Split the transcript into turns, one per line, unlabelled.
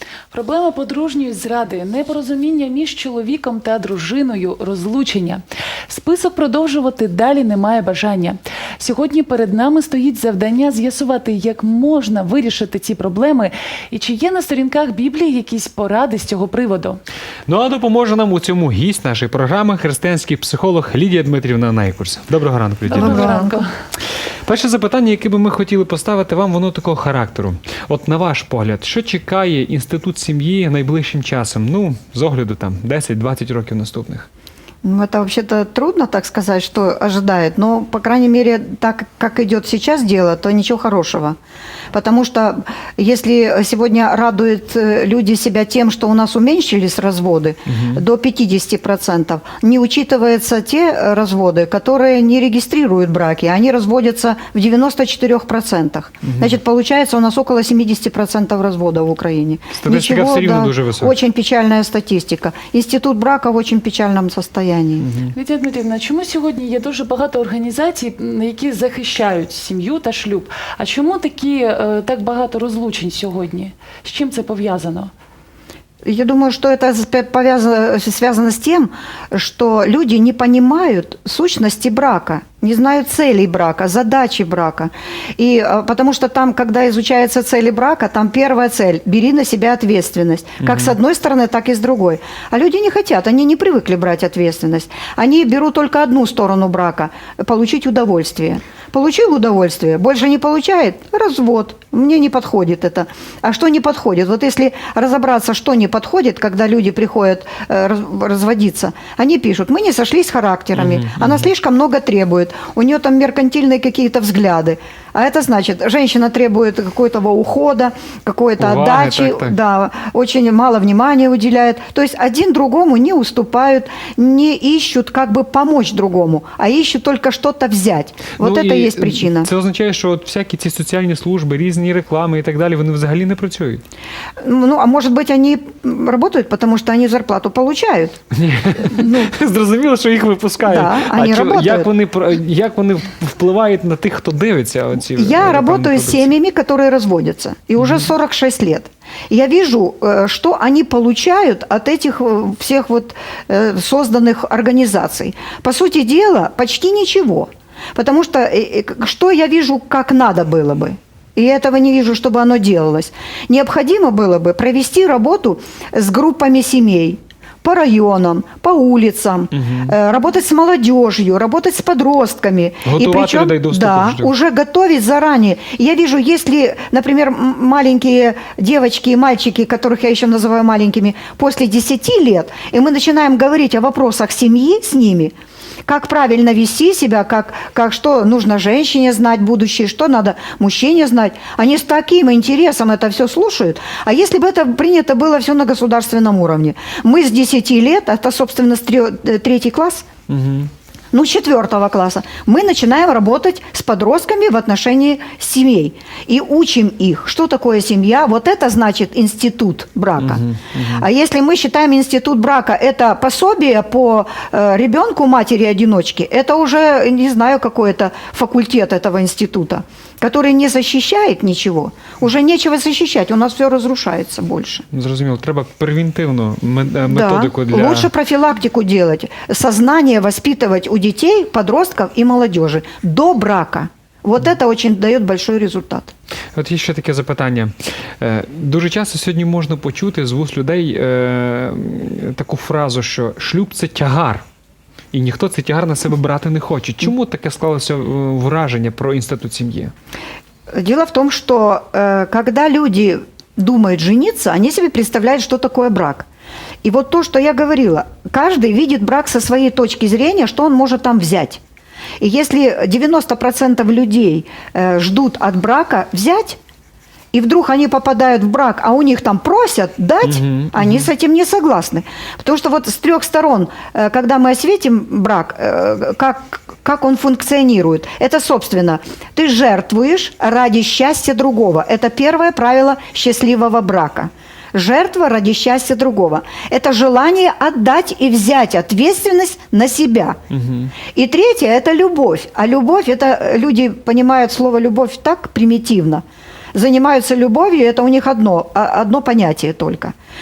Проблема подружньої зради, непорозуміння між чоловіком та дружиною, розлучення. Список продовжувати далі немає бажання. Сьогодні перед нами стоїть завдання з'ясувати, як можна вирішити ці проблеми і чи є на сторінках Біблії якісь поради з цього приводу.
Ну а допоможе нам у цьому гість нашої програми християнський психолог Лідія Дмитрівна Найкурс. Доброго ранку, Лідія.
Доброго
Дмитрівна.
Ранку.
Перше запитання, яке би ми хотіли поставити вам, воно такого характеру. От на ваш погляд, що чекає інститут сім'ї найближчим часом? Ну, з огляду там 10-20 років наступних.
Ну, это вообще-то трудно так сказать, что ожидает, но, по крайней мере, так как идет сейчас дело, то ничего хорошего. Потому что если сегодня радуют э, люди себя тем, что у нас уменьшились разводы до 50%, не учитываются те э, разводы, которые не регистрируют браки, они разводятся в 94%. Значит, получается у нас около 70% разводов в Украине.
Статистика все равно высокая.
Очень печальная статистика. Институт брака в очень печальном состоянии.
Лідія Дмитрівна, чому сьогодні є дуже багато організацій, які захищають сім'ю та шлюб? А чому такі е, так багато розлучень сьогодні? З чим це пов'язано?
Я думаю, что это повязано- связано с тем, что люди не понимают сущности брака, не знают целей брака, задачи брака. И а, потому что там, когда изучаются цели брака, там первая цель – бери на себя ответственность. Как с одной стороны, так и с другой. А люди не хотят, они не привыкли брать ответственность. Они берут только одну сторону брака – получить удовольствие. Получил удовольствие, больше не получает – развод. Мне не подходит это. А что не подходит? Вот если разобраться, что не подходит, когда люди приходят э, раз- разводиться, они пишут, мы не сошлись характерами, она слишком много требует, у нее там меркантильные какие-то взгляды. А это значит, женщина требует какого-то ухода, какой-то отдачи,
так, так.
да, очень мало внимания уделяет. То есть один другому не уступают, не ищут как бы помочь другому, а ищут только что-то взять. Вот
ну,
це є причина.
Э, это означает, что от всякі ці соціальні служби, різні реклами і так далее, они взагалі не працюють.
Ну, а может быть, они работают, потому что они зарплату получают?
Ну, Зрозуміло, що їх випускають.
Да,
а чо, як, вони, як вони впливають на тих, хто дивиться? консультации?
Я работаю с семьями, которые разводятся, и уже 46 лет. Я вижу, э, что они получают от этих э, всех вот э, созданных организаций. По сути дела, почти ничего. Потому что что я вижу, как надо было бы? И этого не вижу, чтобы оно делалось. Необходимо было бы провести работу с группами семей, по районам, по улицам, э, работать с молодежью, работать с подростками.
Людей до вступу
да, уже готовить заранее. Я вижу, если, например, маленькие девочки и мальчики, которых я еще называю маленькими, после 10 лет, и мы начинаем говорить о вопросах семьи с ними, как правильно вести себя, как, как что нужно женщине знать будущее, что надо мужчине знать. Они с таким интересом это все слушают. А если бы это принято было все на государственном уровне? Мы с 10 лет, это, собственно, э, третий класс,
Мгм.
Ну, четвертого класса, мы начинаем работать с подростками в отношении семей. И учим их, что такое семья. Вот это значит институт брака. А если мы считаем институт брака это пособие по э, ребенку матери-одиночки, это уже, не знаю, какой-то факультет этого института, который не защищает нічого, уже нечего защищать, у нас все разрушается больше.
Ну, зрозуміло, треба превентивну е, методику
да.
для...
Лучше профилактику делать, сознание воспитывать у детей, подростков и молодежи до брака. Вот это очень дає большой результат.
От є ще таке запитання. Е, дуже часто сьогодні можна почути з вуст людей е, таку фразу, що шлюб це тягар. і ніхто цей тягар на себе брати не хоче. Чому таке склалося враження про інститут сім'ї?
Дело в том, что э, когда люди думают жениться, они себе представляют, что такое брак. И вот то, что я говорила, каждый видит брак со своей точки зрения, что он может там взять. И если 90% людей э, ждут от брака взять, и вдруг они попадают в брак, а у них там просят дать,
Мгм,
они с этим не согласны. Потому что вот с трех сторон, э, когда мы осветим брак, э, как, как он функционирует, это, собственно, ты жертвуешь ради счастья другого. Это первое правило счастливого брака. жертва ради счастья другого. Это желание отдать и взять ответственность на себя. И третье – это любовь. А любовь – это люди понимают слово «любовь» так примитивно. Занимаются любовью – это у них одно, а- одно понятие только.